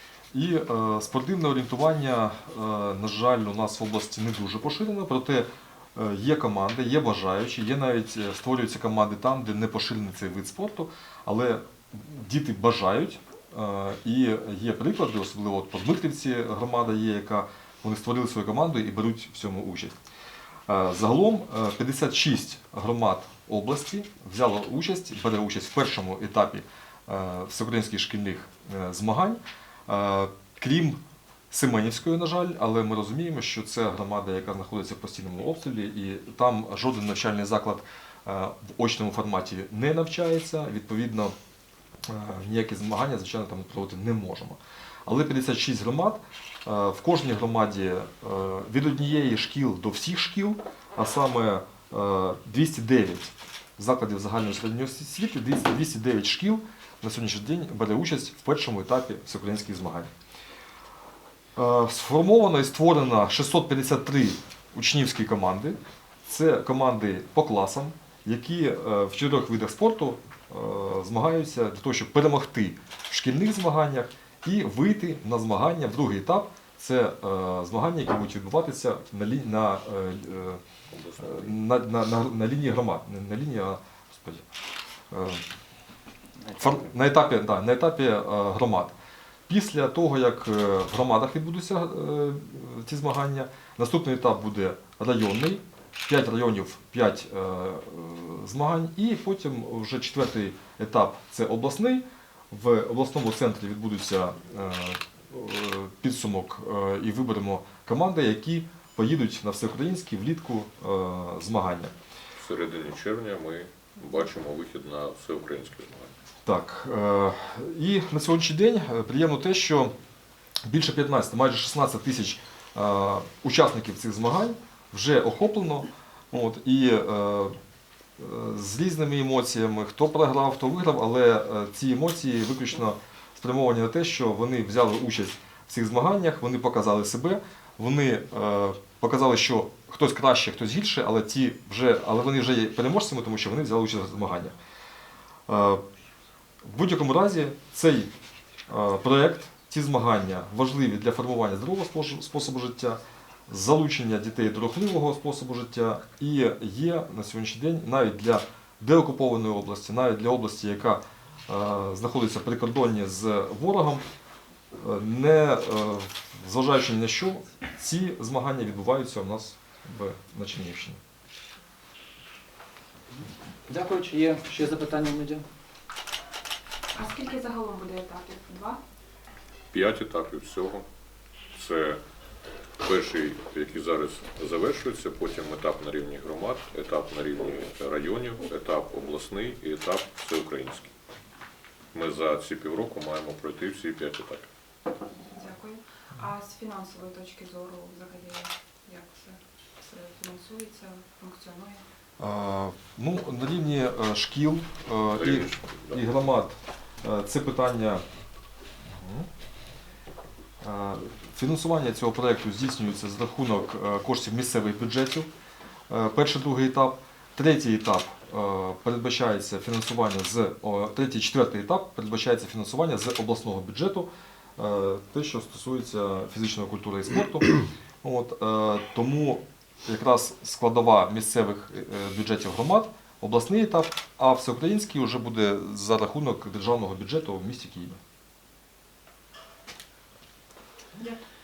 І е, спортивне орієнтування, е, на жаль, у нас в області не дуже поширено, проте е, є команди, є бажаючі, є навіть е, створюються команди там, де не поширений цей вид спорту, але діти бажають. е, і є приклади, особливо от по Дмитрівці громада є, яка вони створили свою команду і беруть в цьому участь. Е, Загалом е, 56 громад області взяло участь, бере участь в першому етапі е, всеукраїнських шкільних е, змагань. Е, Крім Семенівської, на жаль, але ми розуміємо, що це громада, яка знаходиться в постійному обстрілі, і там жоден навчальний заклад е, в очному форматі не навчається. Відповідно, е, ніякі змагання, звичайно, там проводити не можемо. Але 56 громад, е, в кожній громаді е, від однієї шкіл до всіх шкіл, а саме е, 209 закладів загальної середньої освіти, 209 шкіл на сьогоднішній день бере участь в першому етапі всеукраїнських змагань. Е, Сформовано і створено 653 учнівські команди. Це команди по класам, які е, в чотирьох видах спорту е, змагаються для того, щоб перемогти в шкільних змаганнях і вийти на змагання в другий етап. Це е, змагання, які будуть відбуватися на, лі- на, е, е, на, на, на, на лінії громад. На лінії, а е, Фор- на етапі, да, на етапі е, громад. Після того, як е, в громадах відбудуться е, ці змагання, наступний етап буде районний, 5 районів, 5 е, е, змагань, і потім вже четвертий етап це обласний. В обласному центрі відбудеться е, підсумок е, і виберемо команди, які поїдуть на всеукраїнські влітку е, змагання. В середині червня ми бачимо вихід на всеукраїнське змагання. Так, і на сьогоднішній день приємно те, що більше 15, майже 16 тисяч учасників цих змагань вже охоплено. От, і з різними емоціями, хто програв, хто виграв, але е, ці емоції виключно спрямовані на те, що вони взяли участь в цих змаганнях, вони показали себе, вони е, показали, що хтось краще, хтось гірше, але, ті вже, але вони вже є переможцями, тому що вони взяли участь в змаганнях. Е, в будь-якому разі цей е, проект, ці змагання важливі для формування здорового способу життя, залучення дітей до рухливого способу життя і є на сьогоднішній день навіть для деокупованої області, навіть для області, яка е, знаходиться при кордоні з ворогом, е, не е, зважаючи ні на що, ці змагання відбуваються у нас в, на Чернігівщині. Дякую. Чи є ще запитання в медіа? А скільки загалом буде етапів? Два? П'ять етапів всього. Це перший, який зараз завершується, потім етап на рівні громад, етап на рівні районів, етап обласний і етап всеукраїнський. Ми за ці півроку маємо пройти всі п'ять етапів. Дякую. А з фінансової точки зору взагалі як це все фінансується, функціонує? Ну, на рівні е, шкіл е, і, Рівні, і громад е, це питання. Е, Фінансування цього проєкту здійснюється з рахунок е, коштів місцевих бюджетів. Е, Перший, другий етап. Третій етап е, передбачається фінансування з третій, четвертий етап передбачається фінансування з обласного бюджету. Те, що стосується фізичної культури і спорту. От, тому якраз складова місцевих бюджетів громад, обласний етап, а всеукраїнський вже буде за рахунок державного бюджету в місті Києві.